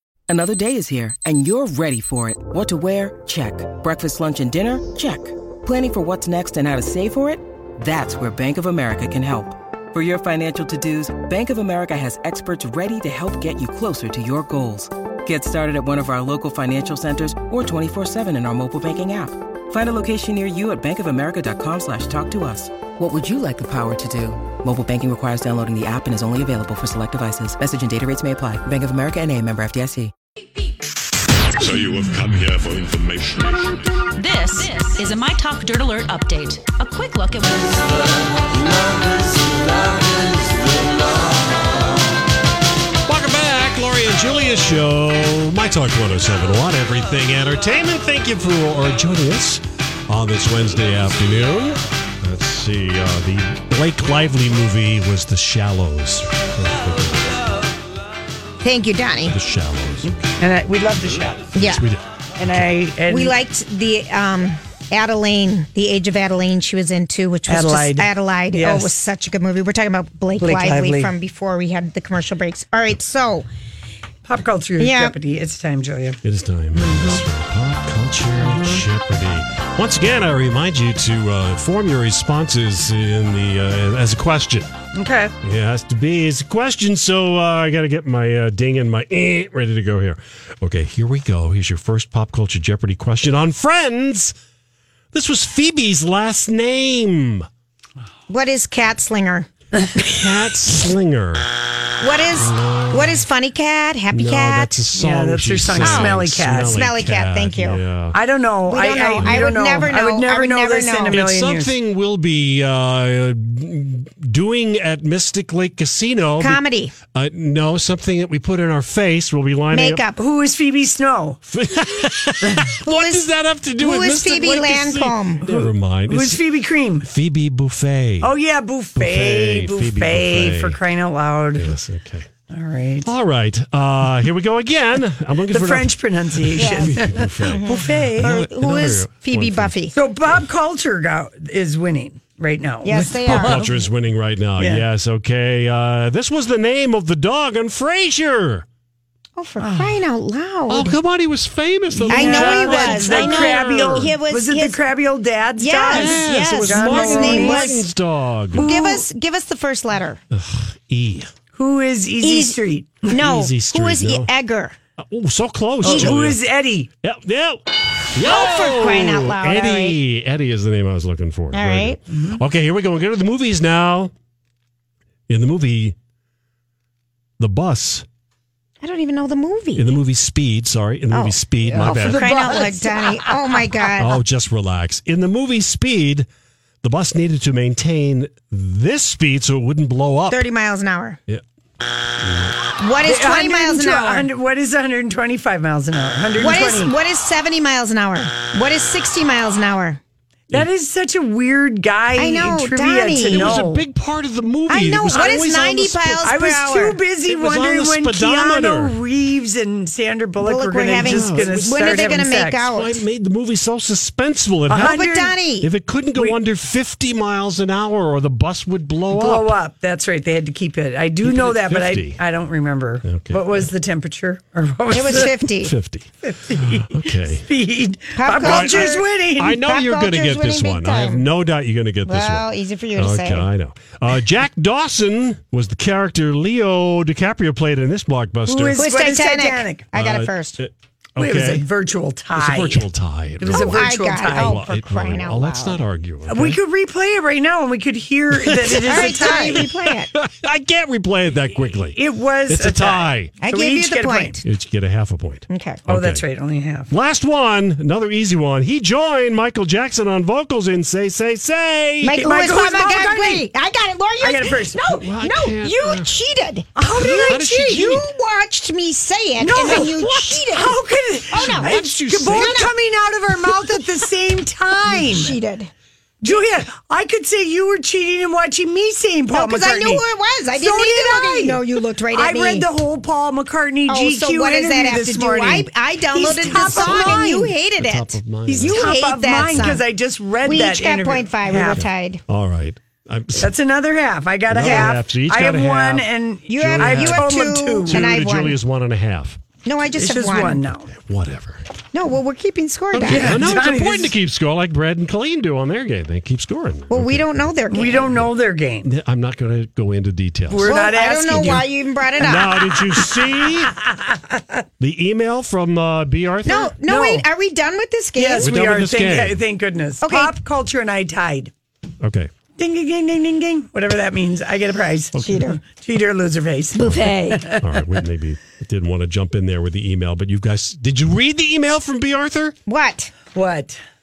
Another day is here, and you're ready for it. What to wear? Check. Breakfast, lunch, and dinner? Check. Planning for what's next and how to save for it? That's where Bank of America can help. For your financial to-dos, Bank of America has experts ready to help get you closer to your goals. Get started at one of our local financial centers or 24-7 in our mobile banking app. Find a location near you at bankofamerica.com slash talk to us. What would you like the power to do? Mobile banking requires downloading the app and is only available for select devices. Message and data rates may apply. Bank of America and a member FDIC. So you have come here for information. This, is a My Talk Dirt Alert update. A quick look at what. Welcome back, Lori and Julia show, My Talk 1071, Everything Entertainment. Thank you for uh, joining us on this Wednesday afternoon. Let's see, uh, the Blake Lively movie was The Shallows. Thank you, Donnie. The Shallows. And I, we love the show. Yeah. Yes, we did. And I and We liked the um, Adelaine, the Age of Adelaine she was into, which was Adelaide. just Adelaide. Oh, Yes. it was such a good movie. We're talking about Blake, Blake Lively, Lively. from before we had the commercial breaks. All right, so pop culture Yeah. Jeopardy. It's time, Julia. It is time. Yes, for Pop Culture Jeopardy. Once again, I remind you to uh, form your responses in the uh, as a question. Okay. It has to be. It's a question, so uh, I got to get my uh, ding and my eh ready to go here. Okay, here we go. Here's your first pop culture Jeopardy question on Friends. This was Phoebe's last name, what is Cat Slinger? Cat Slinger. What is what is Funny Cat? Happy No, Cat? that's a song. Yeah, that's she her song, sang. Smelly Cat. Smelly Cat, thank you. Yeah. I don't know. We I, don't know. I I, don't would never I would know. never I would know never this in know. a It's million It's years. something we'll be uh, doing at Mystic Lake Casino. Comedy. Uh, no, something that we put in our face. We'll be lining up. Makeup. Who is Phoebe Snow? What is- does that have to do who with is Mr. Phoebe Legacy? Lancome? Never mind. Who's It's Phoebe Cream? Phoebe Buffet. Oh yeah, buffet, Buffet, Phoebe buffet, Buffet. for crying out loud. yes. Okay. All right. All right. Uh, here we go again. I'm looking The for French pronunciation. Another, Phoebe Mm-hmm. Buffet. Buffet. Another- Who is another Phoebe one from- Buffy? So Bob Culture go- is winning right now. Yes, they Pop are. culture is winning right now. Yeah. Yes. Okay. Uh, this was the name of the dog on Frasier. Oh, for crying out Oh loud. come on, he was famous. The I know he little John was. Lennon's I The know. crabby old, He was- was, it his- the crabby old dad's Yes, dog? Yes, yes. it was John Martin Maloney. Martin's dog. Give us give us the first letter. E. Who is Easy Easy- Street? No. Easy who Street, is no. Edgar? Oh, so close. Who Julia. is Eddie? Yep, yep. Oh, for crying out loud, all Eddie. Eddie is the name I was looking for. All right. Mm-hmm. Okay, here we go. We'll go to the movies now. In the movie, the bus, I don't even know the movie. in the movie Speed, sorry, in the movie Speed, my oh, for bad. crying out loud, Donnie. Oh my God. oh, just relax. In the movie Speed, the bus needed to maintain this speed so it wouldn't blow up. 30 miles an hour. Yeah. What is 20 miles an 120 hour? hundred- What is 125 miles an hour? 120. What is what is 70 miles an hour? What is 60 miles an hour? that is such a weird guy I know, trivia Donnie. to It know. was a big part of the movie. I It know. was What always is on 90 the sp- miles I per was hour? too busy It was on wondering the when speedometer. Keanu Reeves and Sandra Bullock, Bullock were were going to having- just When going are to start they gonna having make sex. out? Why it made the movie so suspenseful? It Uh-huh. No, had- but Hundred- Donnie. If it couldn't go Wait. under 50 miles an hour or the bus would blow, Blow up. up. That's right. They had to keep it. I do Keep it know at that, but I 50. I don't remember. Okay. What was the temperature or what was, It was the 50. 50. Okay. speed? Pop Pop culture's culture. winning. I know Pop you're going to culture's get this winning one. big I have time. no doubt you're going to get this Well, one. easy for you to okay, say. I know. Uh, Jack Dawson was the character Leo DiCaprio played in this blockbuster. Who is, Who is what is Titanic? Titanic? I got Uh, it first. uh, Well, It was Okay. a virtual tie. It's a virtual tie. It, was a really- virtual I got tie. It. Oh, Well, for it really- crying out oh, loud. let's not argue. okay? We could replay it right now, and we could hear that it is All right, a tie. Tony, replay it. I can't replay it that quickly. It was It's a tie. I So we gave you each the get a point. It's get a half a point. Okay. Oh, that's right. Only half. Last one, another easy one. He joined Michael Jackson on vocals in "Say Say Say." Michael, Michael, Lewis, who's Paul Paul McCartney. I got it, Laura. You I got it first. No, Well, I no, can't, you uh, cheated. How did How I did she cheat? cheat? You watched me say it, and then you what? cheated. How could it? Oh no, I did you It's say both that? coming out of our mouth at the same time. cheated? Julia, I could say you were cheating and watching me saying Paul No, because I McCartney. knew who it was. I So didn't need did to look at I. you. No, you looked right at I me. read the whole Paul McCartney Oh, GQ so what interview does that have this to do? morning. I, I He's downloaded the top of song and you mind. hated The it. top of mind. He's you top hate of that mine song. because I just read we that each got interview. point five. We Yeah. were tied. All right. I'm, That's another half. I got a Another half. half. So each I got have a one, half. and You have- I you have total two. of two and I to won. Julia's one and a half. No, I It's just have just one. one now. Whatever. No, well, we're keeping score. Doc. Yeah, no, it's Johnny's- important to keep score like Brad and Colleen do on their game. They keep scoring. Well, we don't know their game. We don't know their game. I'm not going to go into details. We're Well, not I don't asking know you. why you even brought it up. now, did you see the email from uh, B. Arthur? No, no, No. wait. Are we done with this game? Yes, We're we done with are. this game. Thank, thank goodness. Okay. Pop culture and I tied. Okay. Ding, ding, ding, ding, ding, ding. Whatever that means. I get a prize. Cheater. Cheater, loser face. Buffet. All right. We maybe didn't want to jump in there with the email, but you guys, did you read the email from B. Arthur? what? What?